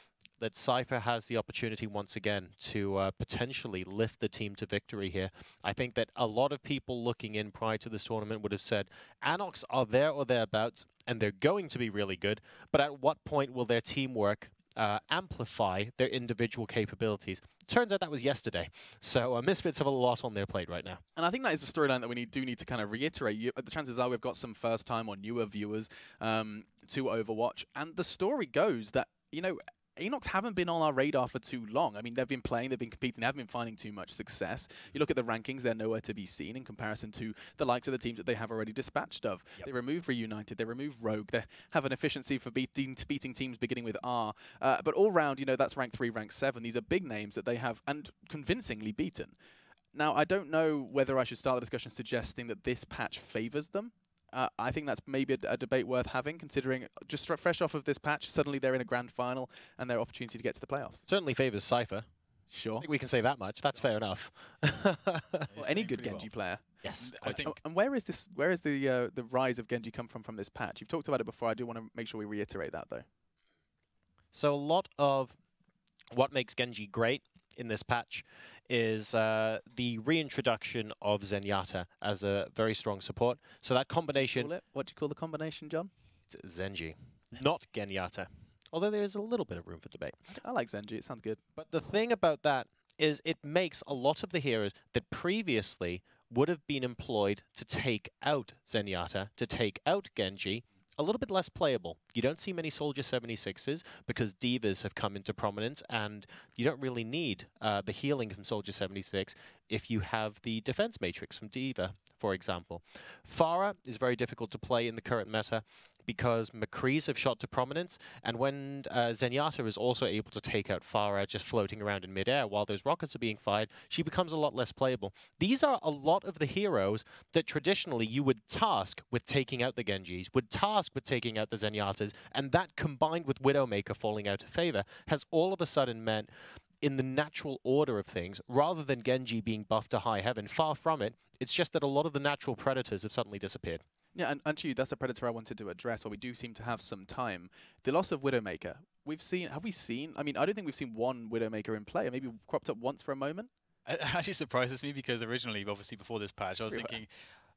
that Cypher has the opportunity once again to uh, potentially lift the team to victory here. I think that a lot of people looking in prior to this tournament would have said Anox are there or thereabouts, and they're going to be really good, but at what point will their teamwork uh, amplify their individual capabilities. Turns out that was yesterday. So uh, Misfits have a lot on their plate right now. And I think that is a storyline that we need, do need to kind of reiterate. You, the chances are we've got some first-time or newer viewers um, to Overwatch. And the story goes that, you know, Anox haven't been on our radar for too long. I mean, they've been playing, they've been competing, they haven't been finding too much success. You look at the rankings, they're nowhere to be seen in comparison to the likes of the teams that they have already dispatched of. Yep. They remove Reunited, they remove Rogue, they have an efficiency for beating, beating teams beginning with R. Uh, but all round, you know, that's rank 3, rank 7. These are big names that they have, and convincingly beaten. Now, I don't know whether I should start the discussion suggesting that this patch favors them uh, I think that's maybe a, a, debate worth having, considering just fresh off of this patch, suddenly they're in a grand final and their opportunity to get to the playoffs. Certainly favours Cypher. Sure. we can say that much. That's fair enough. well, any good Genji well. player. Yes, I think. And where is this? Where is the uh, the rise of Genji come from from this patch? You've talked about it before. I do want to make sure we reiterate that though. So a lot of what makes Genji great in this patch is uh, the reintroduction of Zenyatta as a very strong support. So that combination... What do you call the combination, John? It's Zenji, not Genyatta. Although there is a little bit of room for debate. I like Zenji, it sounds good. But the thing about that is it makes a lot of the heroes that previously would have been employed to take out Zenyatta, to take out Genji, a little bit less playable. You don't see many Soldier 76s because D.Vas have come into prominence, and you don't really need uh, the healing from Soldier 76 if you have the defense matrix from D.Va, for example. Pharah is very difficult to play in the current meta because McCrees have shot to prominence, and when uh, Zenyatta is also able to take out Pharah just floating around in midair while those rockets are being fired, she becomes a lot less playable. These are a lot of the heroes that traditionally you would task with taking out the Genjis, would task with taking out the Zenyattas, and that combined with Widowmaker falling out of favor has all of a sudden meant in the natural order of things, rather than Genji being buffed to high heaven, far from it, it's just that a lot of the natural predators have suddenly disappeared. Yeah, and actually, that's a predator I wanted to address, or we do seem to have some time. The loss of Widowmaker. We've seen, have we seen, I mean, I don't think we've seen one Widowmaker in play, maybe cropped up once for a moment. It actually surprises me because originally, obviously before this patch, I was thinking,